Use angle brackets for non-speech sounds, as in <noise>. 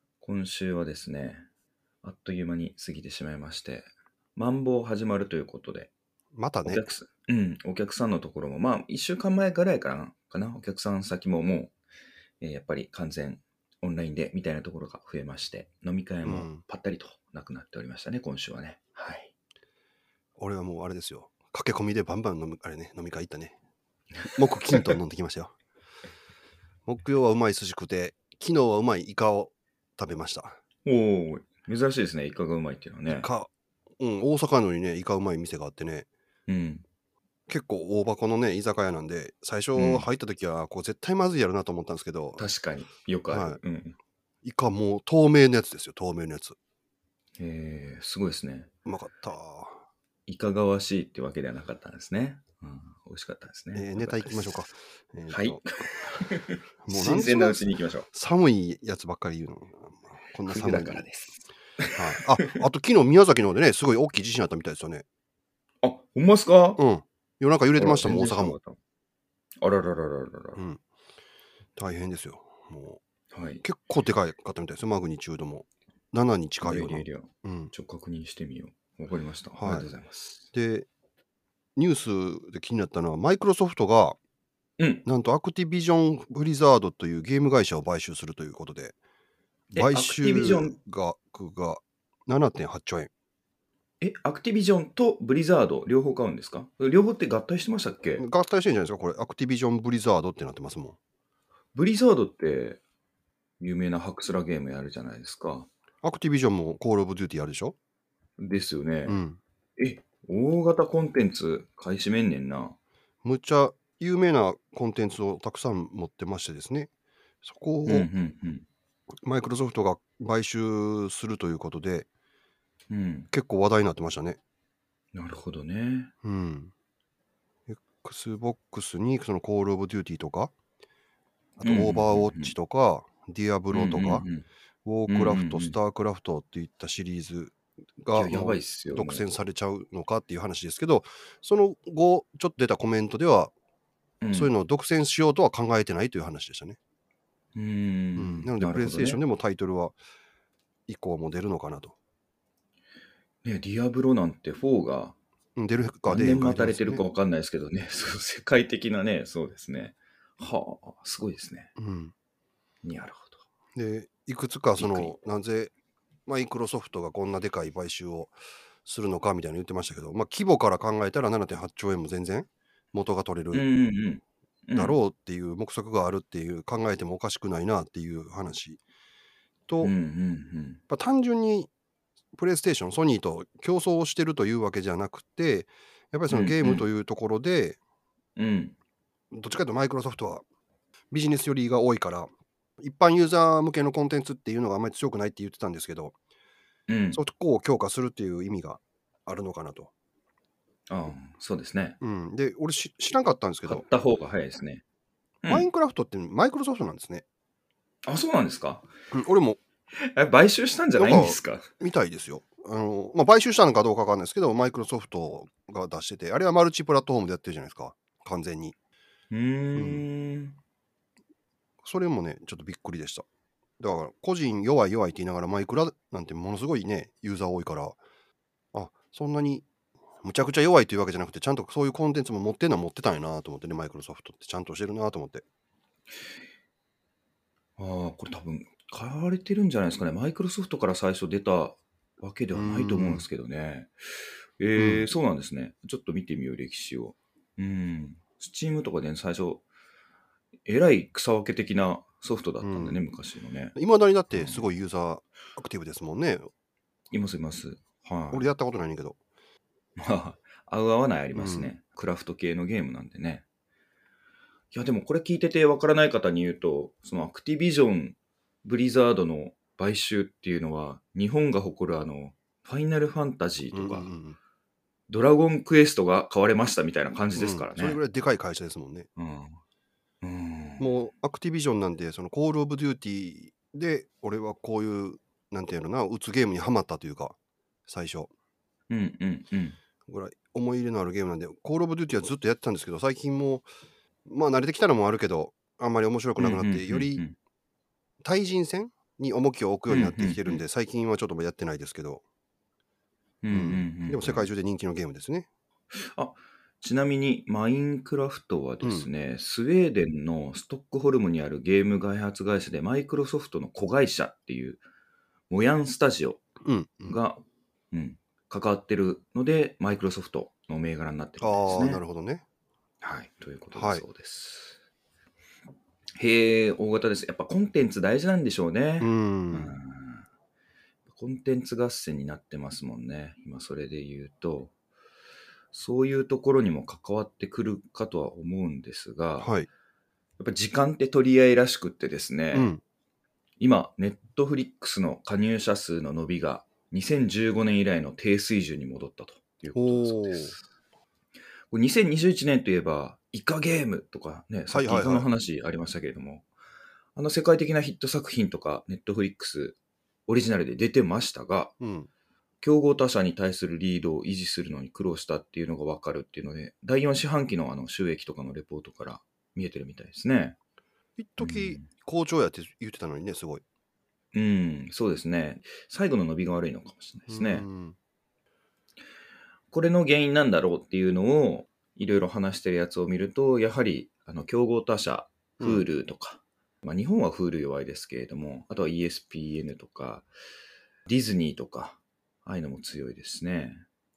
今週はですね、あっという間に過ぎてしまいまして、マンボウ始まるということで、またおね。客さん、うん、お客さんのところも、まあ、1週間前ぐらいかな、かな、お客さん先ももう、えーやっぱり完全オンラインでみたいなところが増えまして、飲み会うもん。パッタリとなくなっておりましたね、今週はね。はい。俺はもうあれですよ。駆け込みでバンバン飲む、あれね、飲み会行ったね。木金と飲んできまし <laughs> たよ。木曜はうまい寿司食うて、昨日はうまいイカを食べました。おお、珍しいですね、イカがうまいっていうのはイね。カ、うん、大阪のにね、イカうまい店があってね、うん、結構大箱のね、居酒屋なんで、最う初ん、入った時は、こう絶対まずいやろなと思ったんですけど、確かによくあはる。うん。い。イカもう透明のやつですよ、透明のやつ。うえー、すごいですね。まかった。いかがわしいってわけではなかったんですね。うん、美味しかったですね。えーよネかっタたで行きましょうす。か。えーっはい。と、もうな新んでそ鮮んななうちに行きましょう。寒いやつばっかり言うのこんな冬寒だいかのらに。です。はい。あ、あ <laughs> と昨日宮崎の方でね、すごい大きい地震あったみたいですよね。あ、ほんまっすかうん。夜中揺れあてまら、した全もん、然知大阪らなかも。った。あららららららうん。大変ですよ。もら。はう、い。結構でかい方みたいですよ、マグニチュードも。7にい近りいゃよいうりゃな。いりゃ。うん。ちょっと確認してみよう。わかりました。ありがはとうい。ございます。で、ニュースで気になったのは、マイクロソフトが、うん。なんとアクティビジョン・ブリザードというゲーム会社を買収するということで、え、買アクティビジョ収ン、額が7.8兆円。え、アクティビジョンとブリザード、両方買うんですか両方って合体してましたっけ合体してるんじゃないですか、これ。アクティビジョン・ブリザードってなってますもん。ブリザードって有名なハクスラゲームやるじゃないですか。アクティビジョンもコール・オブ・デューティーあるでしょですようね。ん。え、大型コンテンツ開始めんねんな。むっちゃ有名なコンテンツをたくさん持ってましてですね、そこうんうをんマイクロソフトが買収するということで、うん。うん。結構話題になってましたね。なるほどね。うん。Xbox にそのコール・オブ・デューティーとか、あうんとうオーバーウォッチんとか、ディアブうんうロん。とうんか、うんウォうーん。うクんラうフんト、うスん。タークラフトっていったシリーズいがや、やばもいうっすよ、独も占されちゃうのかっていう話ですけど、その後、ちょっと出たコメントでは、う。う。そういうんのを独占しようとは考えてないという話でしたね。うーうん、ん。なので、なプるレほイスどテーションね。でもタイトルは以降も出るのかなと。ね、ディアブロなんて4がうん出るか何出へ年んか待た出まれすてよるかね。わかんないですけどね、そう世界的なね、そうですね。はあ、すごいですね。うん、なるほど。で、いくつかびそっくり。の、なぜマイクロソフトがこんなでかい買収をするのかみたいなの言ってましたけど、まあ、規模から考えたら7.8兆円も全然元が取れうんるうんうん。うだん。ろうっていう目測があるっていう考えてもおかしくないなっていう話うんうと、んうん。まあ、単純にプレイステーション、ソニーと競争をしてるというわけじゃなくて、やっぱりうそのんゲーうムとんいうところで、うん。どっちかというとマイクロソフトはビジネス寄りが多いから、一般ユーザー向けのコンテンツっていうのがあまり強くないって言ってたんですけど、うん。そこを強化するっていう意味があるのかなと。ああ、そうですね。うん、で、俺し知らなかったんですけ買っど、た方が早いですね。うマインん。クラフトってマイクロソフトなんですね。あ、そうなんですかうん、俺もえ、買収したんじゃなんないんでかすかみたいですよ。あのまあ、買収したのかどうかわかんないですけど、マイクロソフトが出してて、あれはマルチプラットフォームでやってるじゃないですか、完全に。ううん、ーん。それもね、ちょっとびっくりでした。だから、個人弱い弱いって言いながら、マイクラなんてものすごいね、ユーザー多いから、あそんなにむちゃくちゃ弱いというわけじゃなくて、ちゃんとそういうコンテンツも持ってんのは持ってたんやなと思ってね、マイクロソフトってちゃんとしてるなと思って。ああ、これ多分、買われてるんじゃないですかね。マイクロソフトから最初出たわけでうーはないと思うんでん、すけどね。うえー、ん、そうなんですね。ちょっと見てみよう、歴史を。うん。スチームとかで、ね、最初、えらい草分け的なソフトだっうたんでね、ん。昔のね。いまだにだっうてすん。ごいユーザーアクティブですもんね。います、います。は俺い。やったことないねんけど。ま <laughs> あ、合う合わないありうますん、ね。クラフト系のゲームなんでね。いや、でもこれ聞いててわからない方に言うと、そのアクティビジョン、ブリザードの買収っていうのは、日本が誇るあの、ファイナルファンタジーうとんうか、んドラゴンクエストが買われましたみたいな感うじでん。すうん、からそれぐね。らいでかい会社ですもんね。うん。うん。もうアクティビジョンなんで、そのコール・オブ・デューティーで、俺はこういう、なんていうのかな、打つゲームにはまったというか、最初。うんうんうん。ぐらい思い入れのあるゲームなんで、コール・オブ・デューティーはずっとやってたんですけど、最近もう、まあ慣れてきたのもあるけど、あんまり面白くなくなって、より対人戦に重きを置くようになってきてうるんんうんうで、最近はちょっともうやってないですけど、うんうんうん、でも世界中で人気のゲームですね。ちなみに、マインクラフトはですね、スウェーデンのストックホルムにあるゲーム開発会社で、マイクロソフトの子会社っていう、モヤンスタジオうん。うんが、うん、関わってるので、マイクロソフトの銘柄になってるんであすあ、ね。なるほどね。はい、ということはだいそうです。へえ、大型です。やっぱコンテンツ大事なんでしょうね。ううんん。コンテンツ合戦になってますもんね。今それで言うと、そういうところにも関わってくるかとは思うんですが、やはい。っぱ時間って取り合いらしくってですね、うん。今、ネットフリックスの加入者数の伸びが2015年以来の低水準に戻ったということだそうです。これ2021年といえば、イカゲームとかね、さっきイはいはいはいカの話ありましたけれども、あの世界的なヒット作品とか、ネットフリックスオリジナルで出てましたが、うん。競合他社に対するリードを維持するのに苦労したっていうのがわかるっていうので、第4四半期のあの収益とかのレポートから見えてるみたいですね。一時好調やって言ってたのにね、すごい。うん、そうですね。最後の伸びが悪いのかもしれないですね。うんこれの原因なんだろうっていうのをいろいろ話してるやつを見るとやはりあの競合他社うん Hulu とか、まあ、日本は Hulu 弱いですけれどもあとは ESPN とかディズニーとかああいうのも強いですね